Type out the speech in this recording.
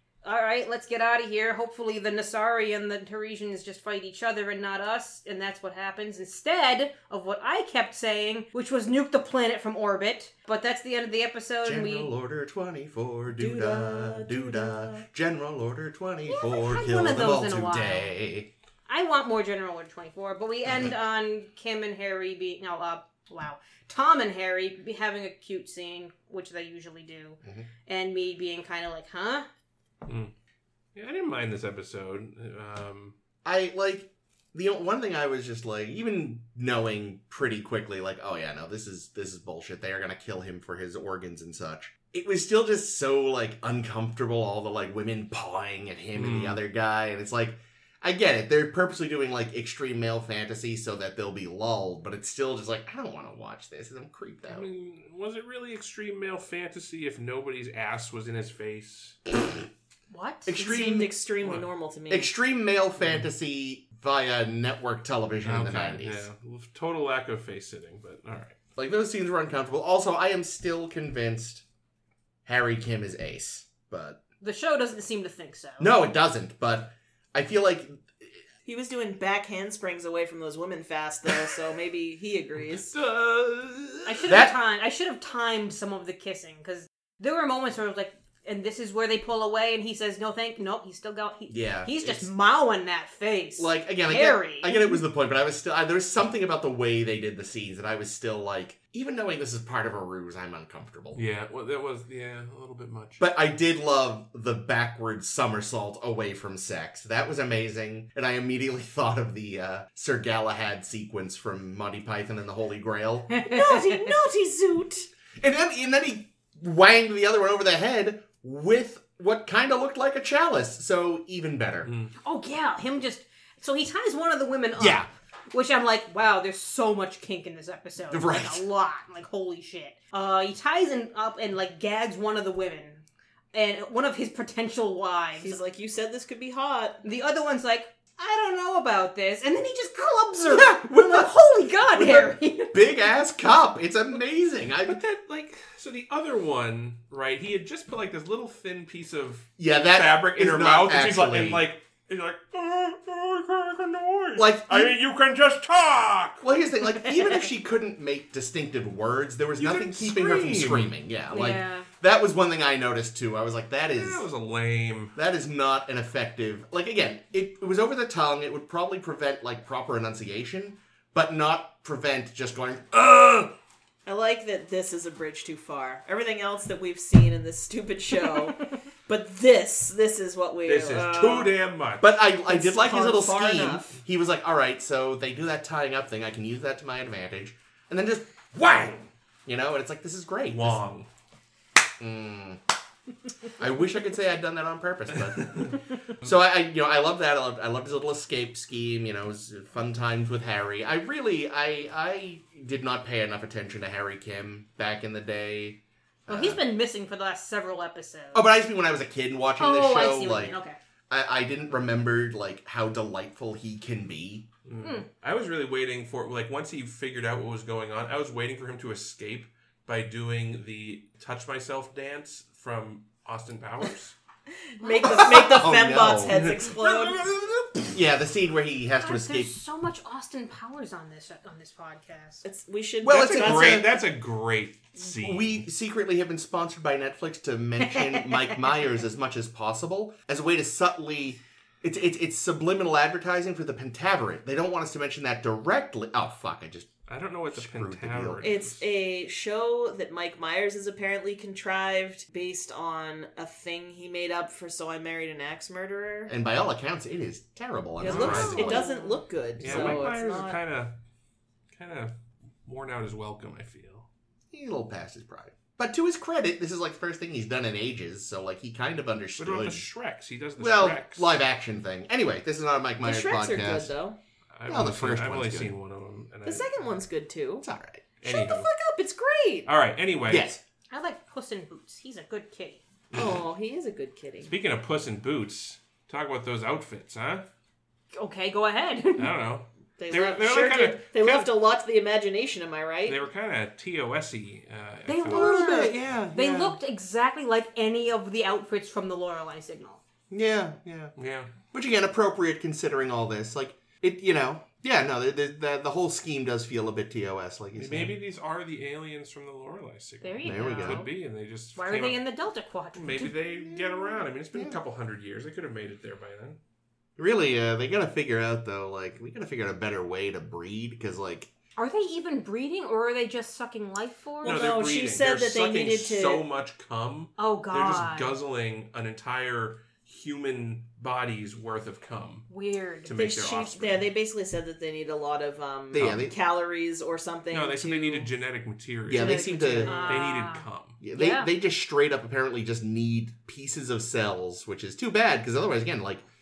"All right, let's get out of here." Hopefully, the Nasari and the Teresians just fight each other and not us, and that's what happens instead of what I kept saying, which was nuke the planet from orbit. But that's the end of the episode. and we General Order 24, Doo-dah, doodah, doodah. General Order 24, had kill one of them those all in a while. today. I want more General Order 24, but we end on Kim and Harry being. No, uh, wow. Tom and Harry be having a cute scene, which they usually do, Mhm. and me being kind of like, huh? Yeah, I didn't mind this episode. Um, I like the o- one thing I was just like, even knowing pretty quickly, like, oh yeah, no, this is this is bullshit. They are gonna kill him for his organs and such. It was still just so like uncomfortable, all the like women pawing at him and the Mm. other guy, and it's like, I get it. They're purposely doing like extreme male fantasy so that they'll be lulled, but it's still just like I don't want to watch this. I'm creeped I out. mean, was it really extreme male fantasy if nobody's ass was in his face? What? It Extreme seemed extremely normal to me. extreme male fantasy via network television in the Hmm. Okay, nineties. yeah. Well, Total lack of face sitting, but all right. Like those scenes were uncomfortable. Also, I am still convinced Harry Kim is ace, but The show doesn't seem to think so. no, it doesn't. But I feel like He was doing back handsprings away from those women fast though, so maybe he agrees. I Uh, should have That- timed. I should have timed some of the kissing because there were moments where I was like, and this is where they pull away, and he says, "No, thank, no." He's still got. He, yeah, he's just it's- mowing that face. like again. I get, Harry. I get it was the point, but I was still I, there was something about the way they did the scenes that I was still like, even knowing this is part of a ruse, I'm uncomfortable. yeah, well, that was yeah a little bit much. But I did love the backward somersault away from sex. That was amazing. And I immediately thought of the uh, Sir Galahad sequence from Monty Python and the Holy Grail. naughty, naughty zoot! And then, and then he wanged the other one over the head with what kind of looked like a chalice. So even better. Mm. oh yeah, him just. So he ties one of the women up. Yeah. Which I'm like, wow, there's so much kink in this episode. Right. Like a lot. Like, holy shit. Uh, he ties him up and, like, gags one of the women. And one of his potential wives. He's like, you said this could be hot. the other one's like, I don't know about this. And then he just clubs her. Yeah, I'm with like, the- holy god, with the- Harry. Big ass cup. It's amazing. I But that like so the other one right? He had just put like this little thin piece of yeah that fabric in is her not mouth, and she's like, actually- and like, he's like, "Oh, oh, I can't make a noise." Like, I you- mean, you can just talk. Well, here's the thing. Like, even if she couldn't make distinctive words, there was You nothing couldn't keeping her from scream. screaming. Yeah, like Yeah. that was one thing I noticed too. I was like, that is That was a lame. that is not an effective. Like again, it, it was over the tongue. It would probably prevent like proper enunciation, but not prevent just going. Uh, I like that this is a bridge too far. Everything else that we've seen in this stupid show, but this, this is what we. this is uh, too damn much. But I, I It's did like his gone little far scheme. enough. He was like, all right, so they do that tying up thing. I can use that to my advantage, and then just whang, you know. And it's like this is great. This- Wong. Mm. I wish I could say I'd done that on purpose, but so I, I you know, I love that. I loved, I loved his little escape scheme. You know, it was fun times with Harry. I really, I, I did not pay enough attention to Harry Kim back in the day. Well, he's been missing for the last several episodes. Oh, but I just mean when I was a kid and watching this Oh, show, I see what like you mean. Okay. I, I didn't remember like how delightful he can be. I was really waiting for like once he figured out what was going on, I was waiting for him to escape by doing the touch myself dance from Austin Powers. Make the, make the Oh, fembots no. heads explode. Yeah, the scene where he has to God, escape. there's so much Austin Powers on this on this podcast. It's, we should. Well, that's it's a a- great. That's a great scene. We secretly have been sponsored by Netflix to mention Mike Myers as much as possible as a way to subtly. It's, it's, it's subliminal advertising for the Pentaveret. They don't want us to mention that directly. Oh, fuck. I just I don't know what the Screwed the Pentaver deal. is. It's a show that Mike Myers has apparently contrived based on a thing he made up for So I Married an Axe Murderer. And by all accounts, it is terrible. It looks unsurprisingly. it doesn't look good. yeah, so Mike it's Myers not- is kind of kind of worn out his welcome. I feel. He's a little past his prime. But to his credit, this is like the first thing he's done in ages, so like he kind of What about the understood. Shreks? He does the Well, Shreks. live action thing. Anyway, this is not a Mike the Myers Shreks podcast. are good though. I've No, only the seen- first I've one's only good. seen one of them. And The I, second one's good too. It's all right. Shut the anywho. fuck up! It's great. All right. Anyway, Yes. I like Puss in Boots. He's a good kitty. Oh, he is a good kitty. speaking of Puss in Boots, talk about those outfits, huh? Okay, go ahead. I don't know. They, They were- left, they were sure kinda- did. They kinda- left a lot to the imagination. Am I right? They were kind of TOS-y. Uh, I They felt. A were. little bit, yeah. They yeah. looked exactly like any of the outfits from the Lorelei signal. Yeah, yeah. Yeah. Which again, appropriate considering all this. Like it, you know. Yeah, no. The the, the, the whole scheme does feel a bit TOS, like you said. Maybe these are the aliens from the Lorelei signal. There you There we go. go. Could be, and they just. Why are came they up- in the Delta Quadrant? Maybe they get around. I mean, it's been Yeah. a couple hundred years. They could have made it there by then. Really, uh, they gotta figure out though. Like we gotta figure out a better way to breed because like Are they even breeding or are they just sucking life force? Well, they're no, she breeding. said They're that they sucking needed to- so much cum. Oh They're just god. guzzling an entire human body's worth of cum Weird. to They make their she- offspring. yeah, they basically said that they need a lot of um, Yeah, they- calories or something. no, they said to- they needed genetic material. yeah, they Genetic seem to material. they Ah. needed cum. yeah, they Yeah. they just straight up apparently just need pieces of cells, which is too bad because otherwise, again, like